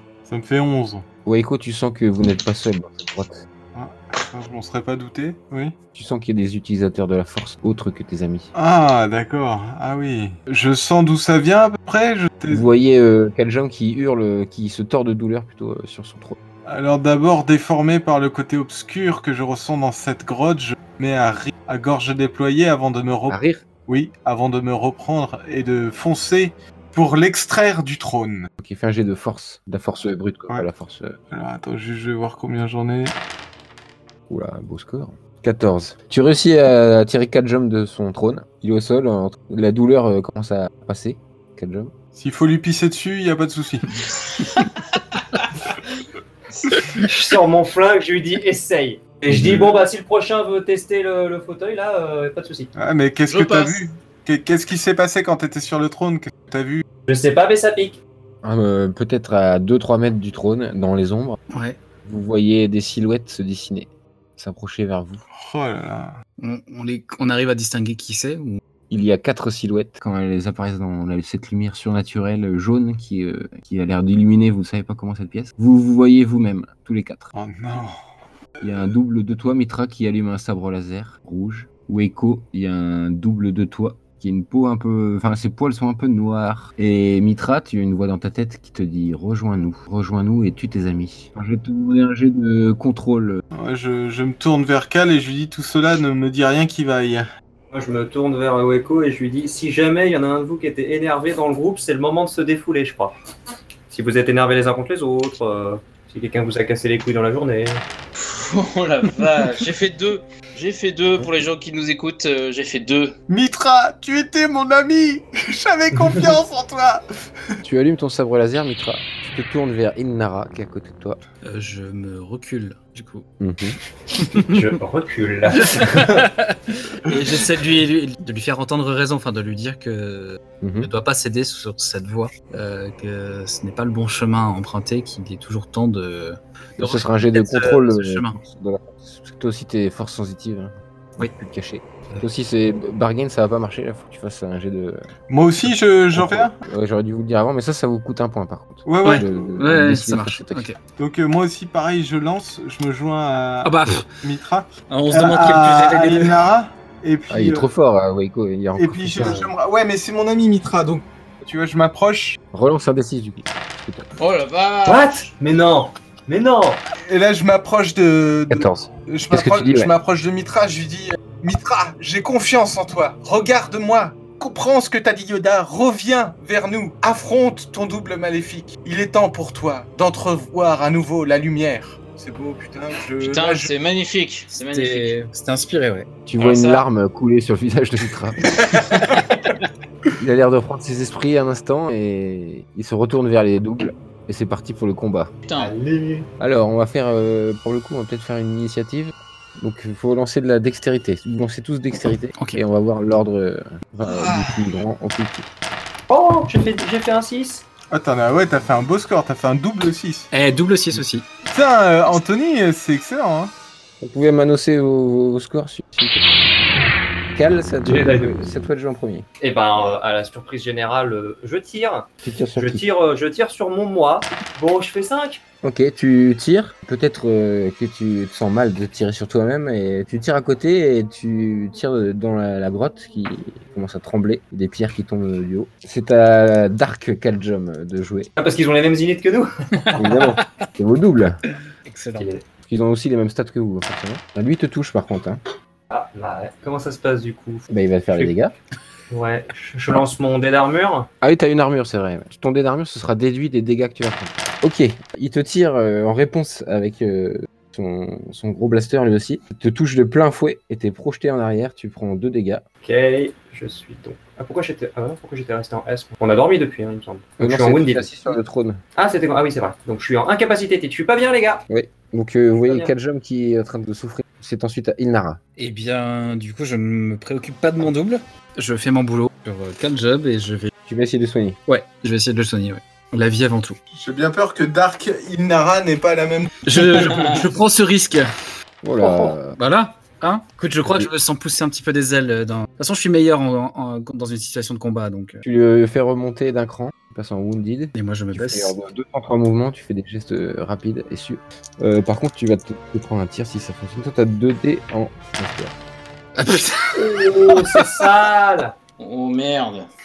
Ça me fait 11. Waco, tu sens que vous n'êtes pas seul dans cette grotte. Ah, je m'en serais pas douté, oui. Tu sens qu'il y a des utilisateurs de la force autres que tes amis. Ah, d'accord. Ah oui. Je sens d'où ça vient à peu près. je- Vous voyez euh, Kaljong qui hurle, euh, qui se tord de douleur plutôt euh, sur son trône. Alors d'abord, déformé par le côté obscur que je ressens dans cette grotte, je mets à rire à gorge déployée avant de me À reprendre. rire Oui, avant de me reprendre et de foncer pour l'extraire du trône. Ok, fais un jet de force, de la force euh, brute quoi, Ouais. pas la force... euh, Alors attends, je je vais voir combien j'en ai. Oula, un beau score. 14. Tu réussis à tirer Kaljong de son trône. Il est au sol, en- la douleur euh, commence à passer. Kaljong. S'il faut lui pisser dessus, il y a pas de souci. Je sors mon flingue, je lui dis essaye. Et je dis bon bah si le prochain veut tester le, le fauteuil là, euh, pas de souci. Ah, mais qu'est-ce Je que t'as passe. vu Qu'est- Qu'est-ce qui s'est passé quand t'étais sur le trône Qu'est-ce que t'as vu Je sais pas mais ça pique. Ah, euh, Peut-être à 2-3 mètres du trône, dans les ombres, Ouais. vous voyez des silhouettes se dessiner, s'approcher vers vous. Oh là là. On, on les, on arrive à distinguer qui c'est ou... Il y a quatre silhouettes. Quand elles apparaissent dans la- cette lumière surnaturelle jaune qui, euh, qui a l'air d'illuminer, vous ne savez pas comment cette pièce. Vous vous voyez vous-même, tous les quatre. Oh non. Il y a un double de toi, Mitra, qui allume un sabre laser rouge. Weiko, il y a un double de toi, qui a une peau un peu... Enfin, ses poils sont un peu noirs. Et Mitra, tu as une voix dans ta tête qui te dit « Rejoins-nous, rejoins-nous et tue tes amis. » Je vais te demander un jet de contrôle. Ouais, je, je me tourne vers Cal et je lui dis tout cela ne me dit rien qui vaille. Moi je me tourne vers Weko et je lui dis si jamais il y en a un de vous qui était énervé dans le groupe, c'est le moment de se défouler je crois. Si vous êtes énervés les uns contre les autres, euh, si quelqu'un vous a cassé les couilles dans la journée. Oh la vache, j'ai fait deux. J'ai fait deux pour les gens qui nous écoutent, euh, j'ai fait deux. Mitra, tu étais mon ami J'avais confiance en toi Tu allumes ton sabre laser, Mitra. Tu te tournes vers Innara, qui est à côté de toi. Euh, Je me recule, du coup. Je recule. Et j'essaie de lui, de lui faire entendre raison, enfin de lui dire que Mhm. ne doit pas céder sur cette voie, euh, que ce n'est pas le bon chemin à emprunter, qu'il est toujours temps de. de Donc, ce sera un jet de rechercher ce- contrôle. ce euh, chemin. de la force. Parce que toi aussi, t'es force sensitive. hein. Oui. Tu peux le cacher. Toi aussi, c'est bargain, ça va pas marcher. Là, faut que tu fasses un jet de. Moi aussi, je, j'en fais un Ouais, j'aurais dû vous le dire avant, mais ça, ça vous coûte un point par contre. Ouais, ouais. Ouais. De- de- de Ouais, décider ça de marche. faire cette action. ok. Donc euh, moi aussi, pareil, je lance, je me joins à Ah bah, pff, Mitra, on se à- demande à, quel à plus est Elnara, et puis, Ah, il est euh, trop fort, euh, Waiko. Il est encore et puis plus je- fort. j'aimerais- Ouais, mais c'est mon ami Mitra, donc tu vois, je m'approche, Relance un D6 du coup. Oh la vache What Mais non Mais non et là je m'approche de... de- 14. je que tu m'approche, dis, ouais je m'approche de Mitra, je lui dis euh, Mitra, j'ai confiance en toi, regarde-moi Comprends ce que t'as dit Yoda, reviens vers nous, affronte ton double maléfique. Il est temps pour toi d'entrevoir à nouveau la lumière. C'est beau, putain. Je... Putain, là, je- c'est magnifique. C'est magnifique. C'était c'était inspiré, ouais. Tu Ah, vois ça. une larme couler sur le visage de Mitra. il a l'air de prendre ses esprits un instant et il se retourne vers les doubles. Et c'est parti pour le combat. Ah, Putain. Allez Alors, on va faire, euh, pour le coup, on va peut-être faire une initiative. Donc, il faut lancer de la dextérité. Vous lancez tous dextérité. Ok. Et on va voir l'ordre euh, enfin, du plus grand au plus petit. Oh J'ai fait, j'ai fait un 6 Attends, ah ouais, t'as fait un beau score, t'as fait un double 6. Eh, double 6 aussi. Putain, euh, Anthony, euh, c'est excellent. Hein. Vous pouvez m'annoncer vos, vos- vos scores. s'il vous plaît. Cal, c'est à toi J'ai la de gueule. c'est à toi de jouer en premier. Et ben euh, à la surprise générale, euh, je tire. Tu tires sur Je qui tire, euh, je tire sur mon moi. Bon, je fais 5 Ok, tu tires. Peut-être euh, que tu te sens mal de tirer sur toi-même. Et tu tires à côté et tu tires dans la, la grotte qui commence à trembler. Des pierres qui tombent du haut. C'est à Dark Caljum de jouer. Ah, Parce qu'ils ont les mêmes init que nous Évidemment. C'est vos doubles. Excellent. Ils ont aussi les mêmes stats que vous, forcément. Bah, Lui, il te touche par contre. Hein. Ah, bah, ouais. comment ça se passe du coup Bah, il va te faire les Je- dégâts. Ouais, je, je lance mon dé d'armure. Ah oui, t'as une armure, c'est vrai. Ton dé d'armure, ce sera déduit des dégâts que tu vas prendre. Ok, il te tire euh, en réponse avec euh, son, son gros blaster lui aussi. Il te touche de plein fouet et t'es projeté en arrière. Tu prends deux dégâts. Ok, je suis donc. Ah, pourquoi j'étais ah, pourquoi j'étais resté en S On a dormi depuis, hein, il me semble. Euh, Donc, je non, suis en c'est- Wounded. t'es assis sur le trône. Ah, c'était Ah oui, c'est vrai. Donc, je suis en incapacité. Je suis pas bien, les gars Donc, euh, vous voyez bien. Kaljom qui est en train de souffrir. C'est ensuite à Ilnara. Eh bien, du coup, je ne me préoccupe pas de mon double. Je fais mon boulot sur euh, Cal Job et je vais. Tu vas essayer de soigner. Ouais, je vais essayer de le soigner, ouais. La vie avant tout. J'ai bien peur que Dark Ilnara n'est pas la même. Je, je- je prends ce risque. Oh là. Voilà. Hein Écoute, je crois que je me sens pousser un petit peu des ailes. euh, Dans... De toute façon, je suis meilleur en- en- en- dans une situation de combat, donc. euh, Tu le fais remonter d'un cran, tu passes en wounded. Et moi, je me Tu fais baisse. en deux temps, trois mouvements, tu fais des gestes euh, rapides et sûrs. Euh, par contre, tu vas te, te prendre un tir si ça fonctionne. Toi, t'as 2 dés en inspire. Ah, putain. Oh, c'est sale Oh merde.